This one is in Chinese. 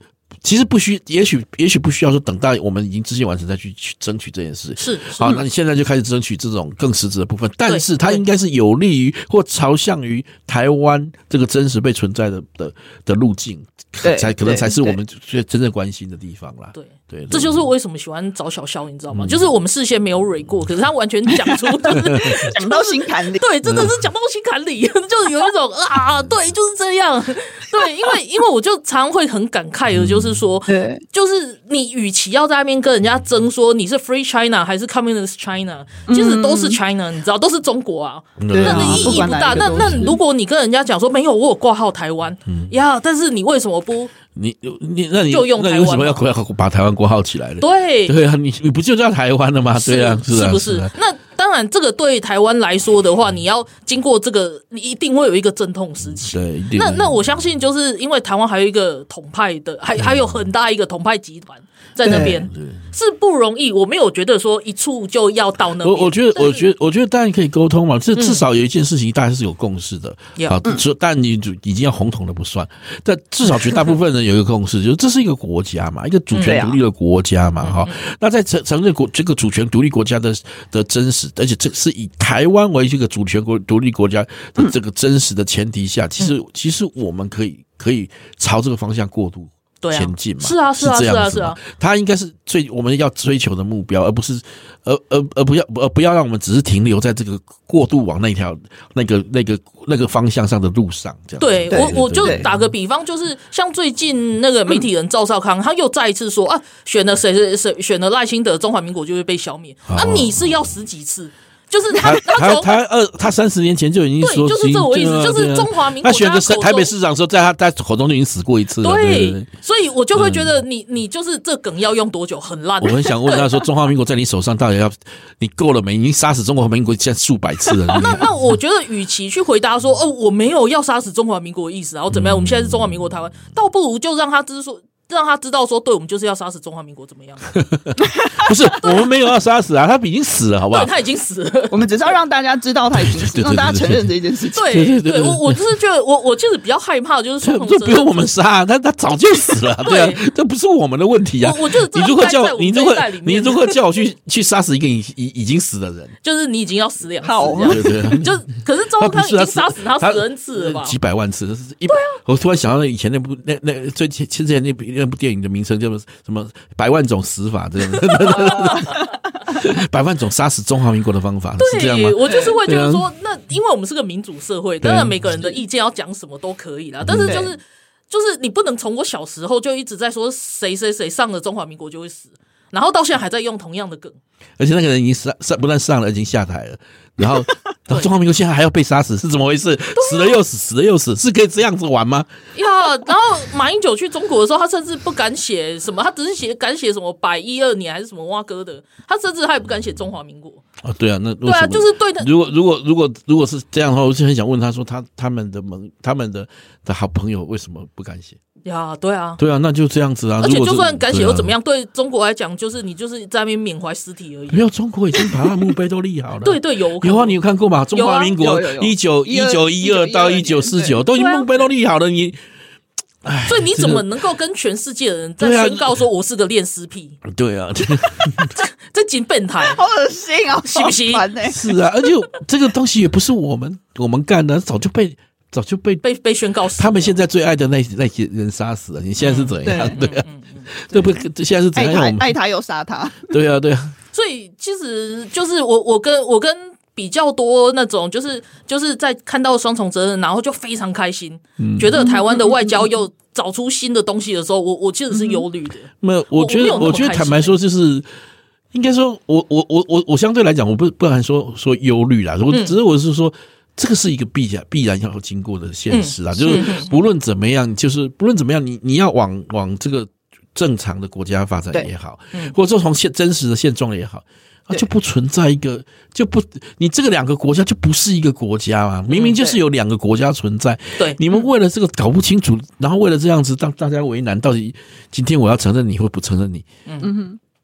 其实不需，也许也许不需要说等到我们已经执行完成再去去争取这件事。是是好，那你现在就开始争取这种更实质的部分，但对是它对应该是有利于或朝向于台湾这个真实被存在的的的路径，对才可能对才是我对们最真正关心的地方啦。对。对，嗯这就是我为什么喜欢找小肖，你知道吗？就是我们事先没有蕊过，可是他完全讲 出，就是讲到心坎里。对，真的是讲到心坎里， 就是有一种啊，对，就是这样， 对，因为因为我就常会很感慨的，就是说，对，就是你与其要在那边跟人家争说你是 Free China 还是 Communist China，其实都是 China，你知道，都是中国啊，对对那啊意义不管不哪大。一那个都那是如果你跟人家讲说没有，我有挂号台湾呀，但是你为什么不你你那你就用那你台为湾什么要嘛要把台湾国号起来呢？对？对啊，你你不就叫台湾了吗？对啊，是啊，不啊是？那当然，这个对台湾来说的话，你要经过这个，你一定会有一个阵痛时期。对，一定那的那我相信，就是因为台湾还有一个统派的，嗯还还有很大一个统派集团在那边，是不容易。我没有觉得说一触就要到那我边。我觉得，但是我觉得，我觉得当然可以沟通嘛，至嗯至少有一件事情大家是有共识的。 Yeah 好，说但你就已经要红统的不算，但至少绝大部分人有一个共识，就是这是一个国家嘛，一个嗯主啊权独立的国家嘛，哈、那在承承认国这个主权独立国家的的真实，而且这是以台湾为这个主权国独立国家嗯的这个真实的前提下，其实其实我们可以可以朝这个方向过渡。对啊前进嘛，是啊是是啊这样子是啊嘛，它应该是最我们要追求的目标，而不是而而而不要而不要让我们只是停留在这个过渡往那条那个那个那个方向上的路上，这样子。对对我，我就对打个比方，就是像最近那个媒体人赵少康，他又再一次说啊，选了谁谁谁，选了赖清德，中华民国就会被消灭。啊，你是要死几次？就是他哦他他他从他二他三十年前就已经说，对就是这我意思已经就是对啊中华民国他选择在他口中台北市长的时候，在他在口中就已经死过一次了。对对对，所以我就会觉得你你就是这梗要用多久，很烂。我很想问他说，中华民国在你手上到底要你够了没？已经杀死中华民国现在数百次了。那 那我觉得，与其去回答说哦，我没有要杀死中华民国的意思，然后怎么样？我们现在是中华民国台湾，倒不如就让他知说，让他知道说，对我们就是要杀死中华民国怎么样？不是我们没有要杀死啊，他已经死了，好不对，好？他已经死 了。我们只是要让大家知道他已经死，对对对对让大家承认这件事情。对对对对我我就是觉得，我我就是比较害怕，就是双这重这责不任用我们杀、啊他他早就死了、对啊，这不是我们的问题啊。我我就是这你样如果叫待在我我你们如果这一代里你面如果叫我去去杀死一个已已已经死的人，就是你已经要死两次好这样，对对 对。就是可是周他康不康已是经啊杀死他十 N 次了吧？啊几百万次，是一百。我突然想到以前那部那那最前之前那部那部电影的名称叫做什么“百万种死法”这样的，哦 百万种杀死中华民国的方法是这样吗对，？我就是会觉得对啊说，那因为我们是个民主社会，当然每个人的意见要讲什么都可以啦，但嗯是就是就是你不能从我小时候就一直在说谁谁谁上了中华民国就会死，然后到现在还在用同样的梗，而且那个人已经上上不但上了，已经下台了，然 后然后中华民国现在还要被杀死，是怎么回事？啊死了又死，死了又死，是可以这样子玩吗？呀， 然哦后马英九去中国的时候，他甚至不敢写什么，他只是写敢写什么百一二年还是什么蛙哥的，他甚至他也不敢写中华民国。哦，对啊，那对对啊，就是对的，如果如果如果如果是这样的话，我就很想问他说他他们的盟他们的的好朋友为什么不敢写？呀，对啊。对啊，那就这样子啊。而且如果是就算敢写又怎么？对啊样？对中国来讲，就是你就是在那边缅怀尸体而已。没有，中国已经把他的墓碑都立好了。对对，有有啊，你有看过吧？中华民有国有有一九一九一二1912到一九四九都已经对啊墓碑都立好了，你，哎，所以你怎么真能够跟全世界的人在对啊宣告说我是个恋尸癖？的对啊？这紧笨 台，哦好恶心啊，是不是好烦欸是啊，而且这个东西也不是我们我们干的，早就被早就被被被宣告死了。他们现在最爱的那那些人杀死了。你现在是怎样？嗯对啊，这不现在是怎爱样？哎我他们爱哎他又杀他，对啊对啊，所以其实就是我我跟我跟比较多那种就是就是在看到双重责任，然后就非常开心，嗯觉得台湾的外交又找出新的东西的时候，我我其实是忧虑的。没有，我觉我没得，有那么我觉得开坦心白说，就是应该说我，我我我我相对来讲，我不不敢说说忧虑啦，我只是我是说。这个是一个必然必然要经过的现实啊，就是不论怎么样，就是不论怎么样，你你要往往这个正常的国家发展对也好，或者说从现真实的现状也好，啊，就不存在一个就不你这个两个国家就不是一个国家嘛，明明就是对有两个国家存在，对你们为了这个搞不清楚，然后为了这样子让大家为难，到底今天我要承认你或不承认你？嗯哼，